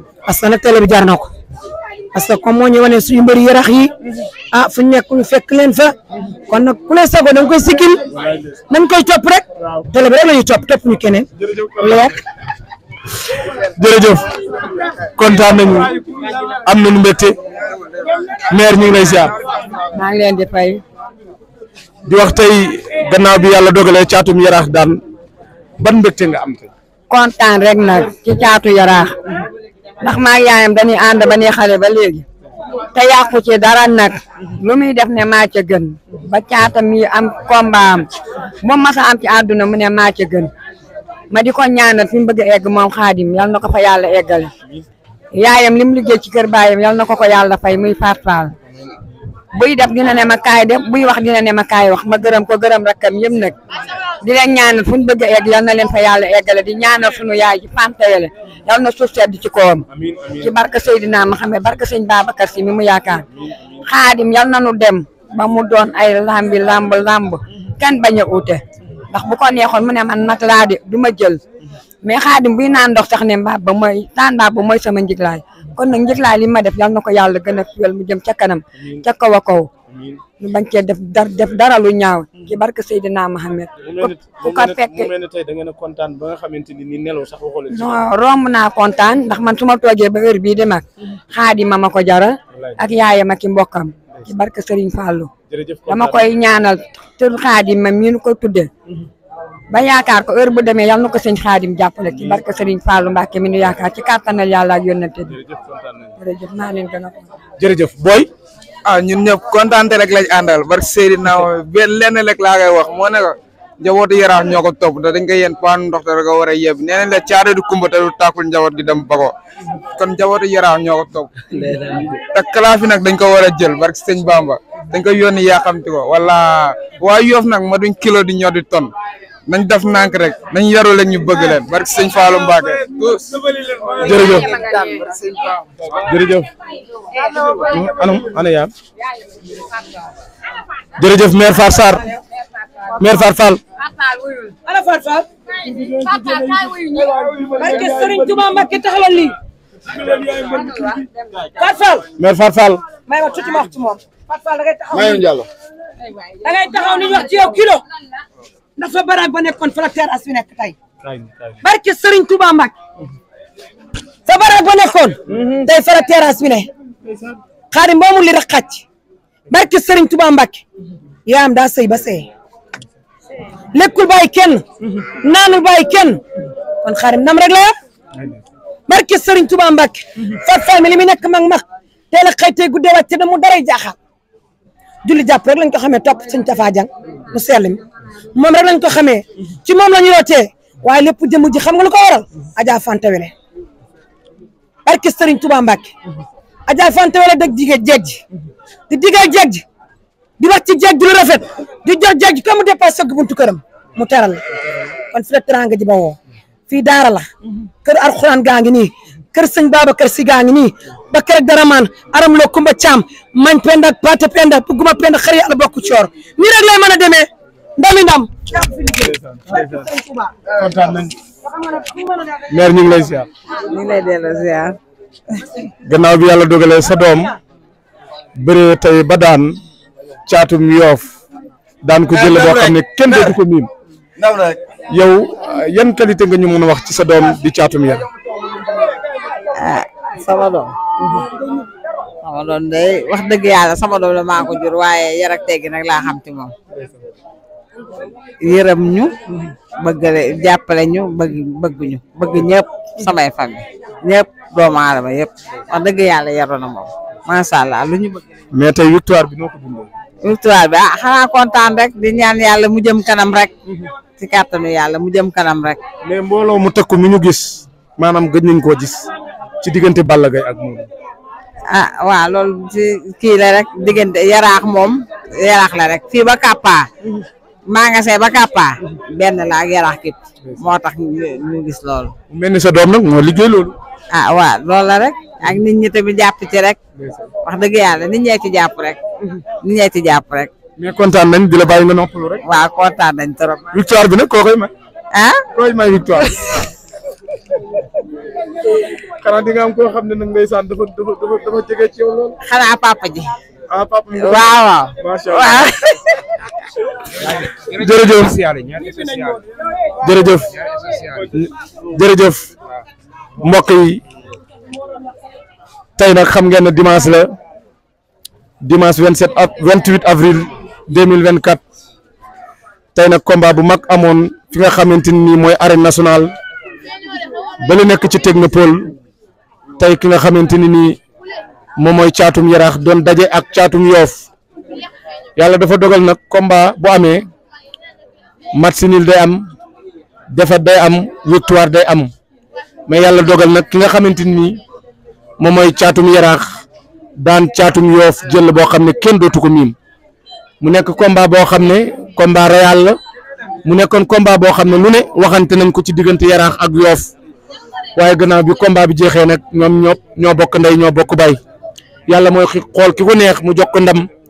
parce que nag télé bi jaar na ko parce que comme moo ñu wane suñu mbëri yarax yi ah fu ñu nekk ñu fekk leen fa kon nag ku lay sago da nga koy sikkil nañ koy topp rek télé bi rek la ñuy topp topp ñu keneen loolu rek. jërëjëf kontaan nañu am nañu mbégte maire ñu ngi lay ziar maa ngi leen di fay di wax tey gannaaw bi yàlla dogalee caatum yaraax daan ban mbégte nga am tey kontaan rek nag ci caatu yaraax ndax maa yaayam dañuy ànd ba nii xale ba léegi te yàqu ci dara nag lu muy def ne maa ca gën ba caata mi am kombaam moom masa am ci àdduna mu ne maa ca gën ma di ko ñaanal fi mu bëgg a egg moom xaadim yal na ko fa yàlla eggale yaayam lim liggéey ci kër baayam yal na ko ko yàlla fay muy Fatou Fall buy def dina ne ma kaay def buy wax dina ne ma kaay wax ma gërëm ko gërëm rakkam yëpp nag di leen ñaanal fu ñu bëgg a egg yal na leen fa yàlla eggale di ñaanal sunu yaay ji fantayele yal na suuf sedd ci kawam ci barke Seydina Mohamed barke sëñ Babacar si mi mu yaakaar xaadim yal na nu dem ba mu doon ay lambi lamb lamb kenn bañ a uute ndax bu ko neexoon mu ne man nag laa de du ma jël mais xaadim buy naan ndox sax ne mbaab ba mooy naan mbaab ba mooy sama njiglaay kon nag njiglaay li ma def yal na ko yàlla gën a fiyal mu jëm ca kanam ca kaw a kaw ñu bañ cee def dar def dara lu ñaaw ci barke Seydina Mohamed ku ko fekk mu mel ne tey da ngeen a kontaan ba nga xamante ni ni nelaw sax waxoo leen non romb naa kontaan ndax man su ma toogee ba heure bii di mag xaadim ma ma ko jaral ak yaayam ak i mbokkam ci barke Serigne Fallou dama koy ñaanal te xaadim ma mii nu ko tudde mhm. ba yaakaar ko heure bu demee yal na ko sëñ xaadim jàppale ci barke sëriñ Fallou Mbacke mi nu yaakaar ci kàttanal yàlla ak yónnante bi jërëjëf maa leen gën a ko jërëjëf booy ah ñun ñëpp kontaante rek lañ àndal barke Seydina benn lenn rek laa koy wax moo ne ko njabootu yaraax ñoo ko topp da dañ koy yéen paan ndox te da ko war a yeb nee nañ la caare du kumba te du tàkkul njaboot gi dem bako kon njabootu yaraax ñoo ko topp te kalaaf yi nag dañ ko war a jël barke sëñ Bamba dañ ko yónni yaaxamti ko wala waa yoof nag ma duñ kilo di ñoo di ton nañ def nànk rek nañ yaru leen ñu bëgg leen barke sëñ Fallou Mbacke tous jërëjëf jërëjëf anam ana yaam jërëjëf maire Far Sarr maire Far Fall ana Far Fall barke Serigne Touba Mbacké taxawal lii Far Fall maire Far Fall may ma tuuti ma wax ci moom Far Fall da ngay taxaw Mayone Diallo da ngay taxaw ni ñu wax ci yow kilo ndax fa baraag ba nekkoon fa la terrasse bi nekk tey barke Sëriñ Tuubaa Mbàkke fa baraag ba nekkoon tey fa la terrasse bi ne xaadim boo mu li rek xàcc barke Sëriñ Tuubaa Mbàkke yaayam daa sëy ba sëy lekkul bàyyi kenn naanul bàyyi kenn kon xaadim ndam rek la yor barke Sëriñ Tuubaa Mbàkke fat fay mi li mu nekk mag mag teel a xëy tey guddee wàcc na mu daray jaaxal julli jàpp rek lañ ko xamee topp sëñ Tafa Jang mu sell mi moom rek lañ ko xamee ci moom la ñu yootee waaye lépp jëmm ji xam nga lu ko waral Adja Fanta Wele barke Sëriñ Tuubaa Mbàkke Adja Fanta Wele dëgg jigéen jeeg ji di digal jeeg ji di wax ci jeeg ji lu rafet di jox jeeg ji comme mu dépassé sëgg buntu këram mu teral la kon fi la teraanga ji ba woo fii daara la mhm. kër alxuraan gaa ngi nii kër sëñ Babacar Si gaa ngi nii ba kër daramaan aram loo kumba caam mañ penda ak pate penda bugguma penda xar yàlla bokk coor nii rek lay mën a demee ndami ndam kontaan nañ maire ñu ngi lay ziar ñu ngi lay delloo ziar gannaaw bi yàlla dogalee sa doom bëree tey ba daan caatum yoof daan ko jël boo xam ne kenn dootu ko miim yow yan qualité nga ñu mën a wax ci sa doom di caatum yar ah sama doom sama doom day wax dëgg yàlla sama doom la maa ko jur waaye yar ak teggi nag laa xam ci moom yërëm ñu bëgg jàppale ñu bëgg bëgg ñu bëgg ñëpp samay famille ñëpp doomu aadama yëpp wax dëgg yàlla yaru na moom macha allah lu ñu bëgg. mais tey victoire bi noo ko dundee. victoire bi ah xanaa kontaan rek di ñaan yàlla mu jëm kanam rek ci kàttanu yàlla mu jëm kanam rek. mais mbooloo mu takku mi ñu gis. maanaam gëj nañ koo gis ci diggante Balla Gaye ak moom. ah waaw loolu ci kii la rek diggante yaraax moom yaraax la rek fii ba Kappa maa nga see ba Kappa benn la ak yaraax képp moo tax ñu gis loolu. mel ni sa doom nag moo liggéey loolu. ah waaw loolu la rek ak nit ñi tamit jàpp ci rek. wax dëgg yàlla nit ñee ci jàpp rek nit ñee ci jàpp rek mais kontaan nañ di la bàyyi nga noppalu rek waaw kontaan nañ trop victoire bi nag koo koy may ah koy may victoire xanaa di nga am koo xam ne nag ndeysaan dafa dafa dafa dafa jege ci yow lool xanaa papa ji ah papa mi waaw waaw macha allah waaw jërëjëf jërëjëf jërëjëf mbokk yi tey nag xam ngeen ne dimanche la dimanche vingt sept ak vingt huit avril deux mille vingt quatre tey nag combat bu mag amoon fi nga xamante ni mooy arène nationale ba la nekk ci technopole tey ki nga xamante ni nii moom mooy caatum yaraax doon daje ak caatum yoof yàlla dafa dogal nag combat bu amee match nul day am défaite day am victoire day am mais yàlla dogal nag ki nga xamante ni moom mooy caatum yaraax daan caatum yoof jël boo xam ne kenn dootu ko miim mu nekk combat boo xam ne combat royal la mu nekkoon combat boo xam ne lu ne waxante nañ ko ci diggante yaraax ak yoof waaye gannaaw bi combat bi jeexee nag ñoom ñoo ñoo bokk ndey ñoo bokk bay yàlla mooy xool ki ko neex mu jox ko ndam